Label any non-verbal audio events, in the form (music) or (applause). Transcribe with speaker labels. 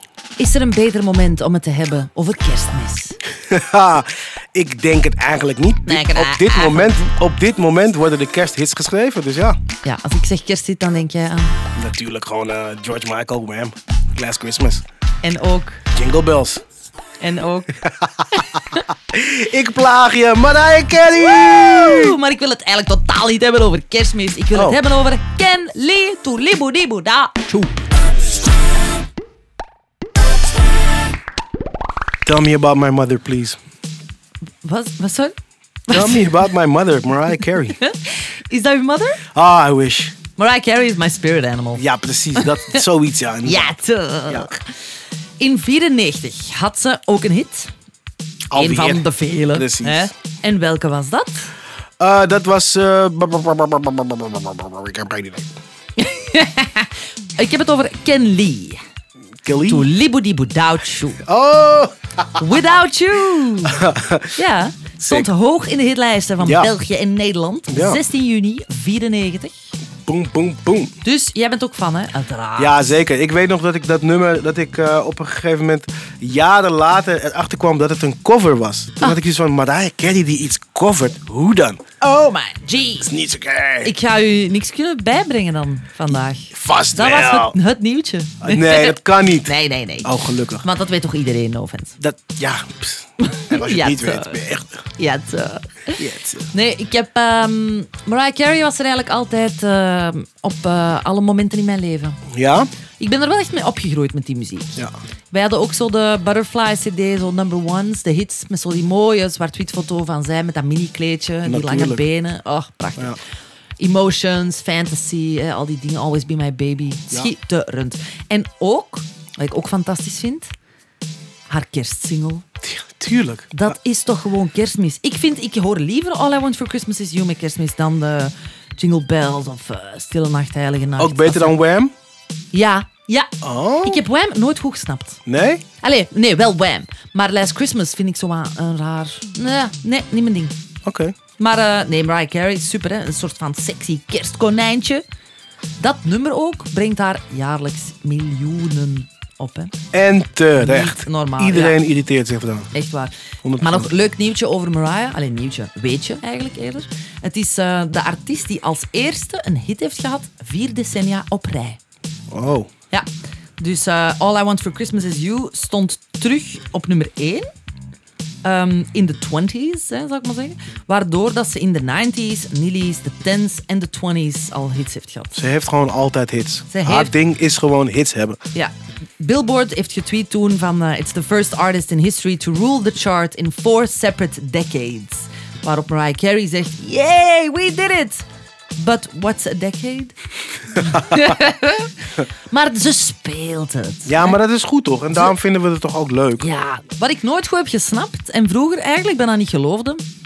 Speaker 1: Is er een beter moment om het te hebben over kerstmis?
Speaker 2: Haha, ik denk het eigenlijk niet.
Speaker 1: Nee, ik
Speaker 2: Dit- op, dit
Speaker 1: eigenlijk-
Speaker 2: moment, op dit moment worden de kersthits geschreven. Dus ja,
Speaker 1: Ja, als ik zeg kersthit, dan denk jij aan.
Speaker 2: natuurlijk gewoon eh, George Michael, Wham, Last Christmas,
Speaker 1: En ook.
Speaker 2: Jingle Bells.
Speaker 1: En ook.
Speaker 2: Ik plaag je, Mariah Carey!
Speaker 1: Oeh, maar ik wil het eigenlijk totaal niet hebben over kerstmis. Ik wil het
Speaker 2: Oh.
Speaker 1: hebben over Ken Lee to Libu Dibu Da. Tjoe.
Speaker 2: Tell me about my mother, please.
Speaker 1: Wat? Wat? Sorry?
Speaker 2: Tell me about my mother, Mariah Carey.
Speaker 1: Is dat uw mother?
Speaker 2: Ah, I wish.
Speaker 1: Mariah Carey is my spirit animal.
Speaker 2: Ja, precies. Dat, zoiets, ja.
Speaker 1: Ja, toch. In 94 had ze ook een hit. Een
Speaker 2: Alweer.
Speaker 1: van de vele.
Speaker 2: Precies.
Speaker 1: hè. En welke was dat?
Speaker 2: Eh, dat was... eh, Ik heb geen idee.
Speaker 1: Ik heb het over Ken Lee. To
Speaker 2: Kelly?
Speaker 1: Libudibudouchu. you.
Speaker 2: (laughs) Oh!
Speaker 1: Without You. Ja, stond
Speaker 2: Sick.
Speaker 1: hoog in de hitlijsten van
Speaker 2: Ja.
Speaker 1: België en Nederland.
Speaker 2: Ja.
Speaker 1: 16 juni 94.
Speaker 2: Boom, boom, boom.
Speaker 1: Dus jij bent ook van, hè? Uiteraard.
Speaker 2: Ja, zeker. Ik weet nog dat ik dat nummer, dat ik eh, op een gegeven moment jaren later erachter kwam dat het een cover was. Toen had ik iets van Mariah Carey die iets covert. Hoe dan?
Speaker 1: Oh my jeez.
Speaker 2: Niet zo gek.
Speaker 1: Ik ga u niks kunnen bijbrengen dan vandaag.
Speaker 2: Vast
Speaker 1: Dat was
Speaker 2: wel.
Speaker 1: het, het nieuwtje. (laughs)
Speaker 2: Nee, dat kan niet.
Speaker 1: Nee, nee, nee.
Speaker 2: Oh, gelukkig.
Speaker 1: Want dat weet toch iedereen, no offense.
Speaker 2: Dat, ja, pst. En als je
Speaker 1: Ja,
Speaker 2: het niet
Speaker 1: toch.
Speaker 2: weet, ben je echt...
Speaker 1: Ja, toch.
Speaker 2: Ja, het, eh,
Speaker 1: Nee, ik heb... ehm, Mariah Carey was er eigenlijk altijd ehm, op eh, alle momenten in mijn leven.
Speaker 2: Ja?
Speaker 1: Ik ben er wel echt mee opgegroeid met die muziek.
Speaker 2: Ja.
Speaker 1: Wij hadden ook zo de Butterfly CD, zo number ones, de hits met zo die mooie zwart-wit foto van zij met dat mini-kleedje, en die lange
Speaker 2: Natuurlijk.
Speaker 1: benen. Oh, prachtig.
Speaker 2: Ja.
Speaker 1: Emotions, fantasy, hè, al die dingen. Always be my baby. Schitterend. En ook, wat ik ook fantastisch vind, haar kerstsingle.
Speaker 2: Tu- Tuurlijk.
Speaker 1: Dat is toch gewoon kerstmis. Ik vind, ik hoor liever All I Want For Christmas Is You met kerstmis dan de Jingle Bells of eh, Stille Nacht, Heilige Nacht.
Speaker 2: Ook beter dan Wham?
Speaker 1: Ja, ja.
Speaker 2: Oh.
Speaker 1: Ik heb Wham nooit goed gesnapt.
Speaker 2: Nee?
Speaker 1: Allee, nee, wel Wham. Maar Last Christmas vind ik zomaar een raar... Nee, nee, niet mijn ding.
Speaker 2: Oké.
Speaker 1: Maar eh, nee, Mariah Carey, super hè. Een soort van sexy kerstkonijntje. Dat nummer ook brengt haar jaarlijks miljoenen op hè.
Speaker 2: En terecht.
Speaker 1: Niet normaal,
Speaker 2: Iedereen irriteert zich dan.
Speaker 1: Echt waar.
Speaker 2: 100%.
Speaker 1: Maar nog leuk nieuwtje over Mariah. Alleen nieuwtje, weet je eigenlijk eerder. Het is eh, de artiest die als eerste een hit heeft gehad vier decennia op rij.
Speaker 2: Oh.
Speaker 1: Ja. Dus eh, All I Want for Christmas is You stond terug op nummer 1. in de 20s, hè, zou ik maar zeggen. Waardoor dat ze in de 90s, Nilly's, de 10s en de 20s al hits heeft gehad.
Speaker 2: Ze heeft gewoon altijd hits.
Speaker 1: Ze
Speaker 2: Haar
Speaker 1: heeft-
Speaker 2: ding is gewoon hits hebben.
Speaker 1: Ja. Billboard heeft getweet toen van eh, It's the first artist in history to rule the chart in four separate decades. Waarop Mariah Carey zegt, yay, we did it! But what's a decade? (laughs) maar ze speelt het.
Speaker 2: Ja, maar dat is goed toch? En daarom vinden we het toch ook leuk.
Speaker 1: Ja, wat ik nooit goed heb gesnapt en vroeger eigenlijk bijna niet geloofde,